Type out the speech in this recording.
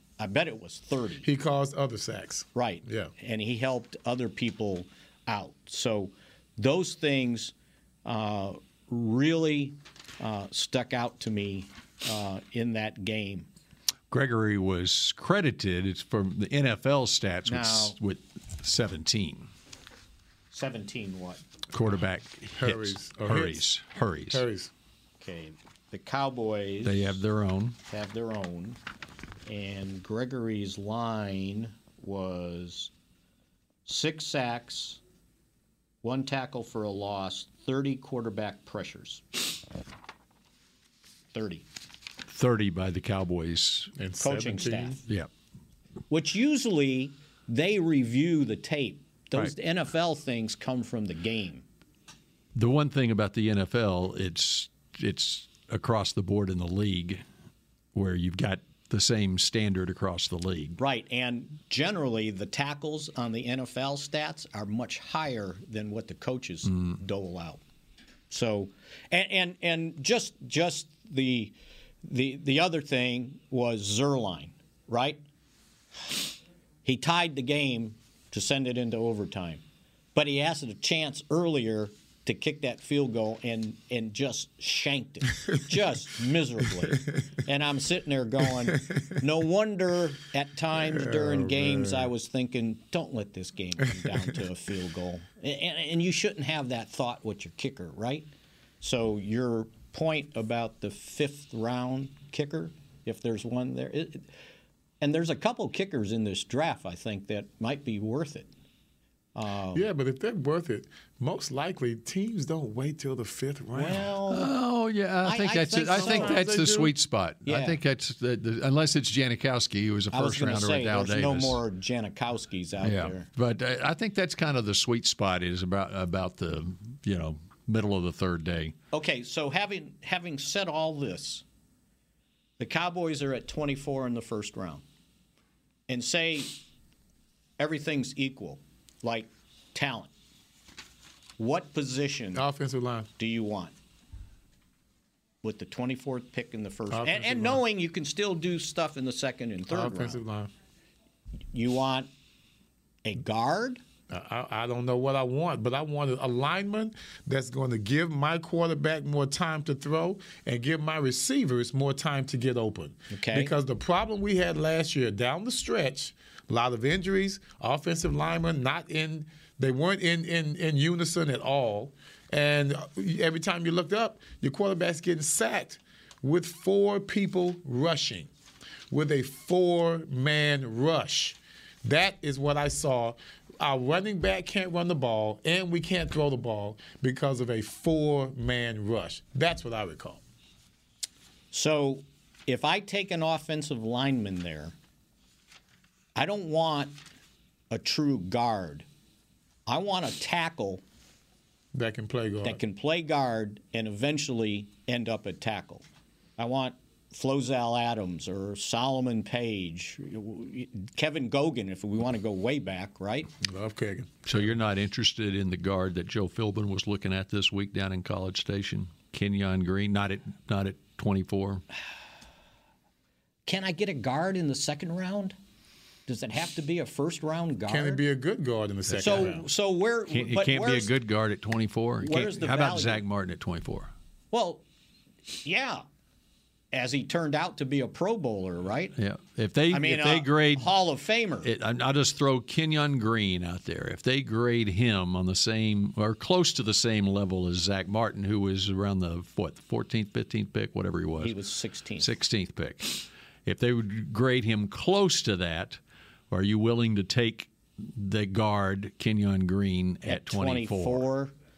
I bet it was thirty. He caused other sacks. Right. Yeah. And he helped other people out. So those things uh, really uh, stuck out to me uh, in that game. Gregory was credited it's from the NFL stats with, s- No. with 17 Seventeen what? quarterback Hurries hits, or hurries, hits. hurries. Hurries. Okay. The Cowboys. They have their own. have their own. And Gregory's line was six sacks, one tackle for a loss, 30 quarterback pressures. 30. 30 by the Cowboys and Coaching 17. staff. Yeah. Which usually they review the tape. Those Right. NFL things come from the game. The one thing about the NFL, it's it's across the board in the league where you've got the same standard across the league. Right. And generally, the tackles on the NFL stats are much higher than what the coaches dole out. So, and and, and just just the the the other thing was Zerline, right? He tied the game to send it into overtime, but he asked a chance earlier to kick that field goal and and just shanked it, just miserably. And I'm sitting there going, no wonder at times during games I was thinking, don't let this game come down to a field goal, and, and, and you shouldn't have that thought with your kicker, right? So your point about the fifth round kicker, if there's one there, it, it- and there's a couple kickers in this draft, I think that might be worth it. Uh, Yeah, but if they're worth it, most likely teams don't wait till the fifth round. Well, Oh yeah, I think that's it. I think sometimes that's they the do. sweet spot. I Yeah. think that's the, the, unless it's Janikowski who was a I was first going to rounder say with Al there's Davis. no more Janikowskis out yeah, there. but uh, I I think that's kind of the sweet spot is about about the you know middle of the third day. Okay, so having having said all this, the Cowboys are at 24 in the first round, and say everything's equal, like talent. What position Uh, Offensive line. do you want with the 24th pick in the first? And, Offensive and line. knowing you can still do stuff in the second and third Offensive round, line. you want a guard. I, I don't know what I want, but I want a lineman that's going to give my quarterback more time to throw and give my receivers more time to get open. Okay. Because the problem we had last year down the stretch, a lot of injuries, offensive linemen not in, they weren't in in, in unison at all, and uh, every time you looked up, your quarterback's getting sacked with four people rushing with a four man rush. That is what I saw. Our running back can't run the ball, and we can't throw the ball because of a four man rush. That's what I recall. So if I take an offensive lineman there, I don't want a true guard. I want a tackle That can play guard. that can play guard and eventually end up at tackle. I want Flozell Adams or Solomon Page, Kevin Gogan, if we want to go way back, right? Love Kagan. So you're not interested in the guard that Joe Philbin was looking at this week down in College Station, Kenyon Green? Not at not at 24. Can I get a guard in the second round? Does it have to be a first round guard? Can it be a good guard in the second so, round? So where? Can't, it but can't be a where's- good guard at 24. It can't- where's the how about value? Zach Martin at 24? Well, yeah. As he turned out to be a Pro Bowler, right? Yeah. If they I mean, if they a grade Hall of Famer. it, I- I'll just throw Kenyon Green out there. If they grade him on the same or close to the same level as Zach Martin, who was around the what, 14th, 15th pick, whatever he was. He was 16th. 16th pick. If they would grade him close to that, are you willing to take the guard Kenyon Green at, 24? 24,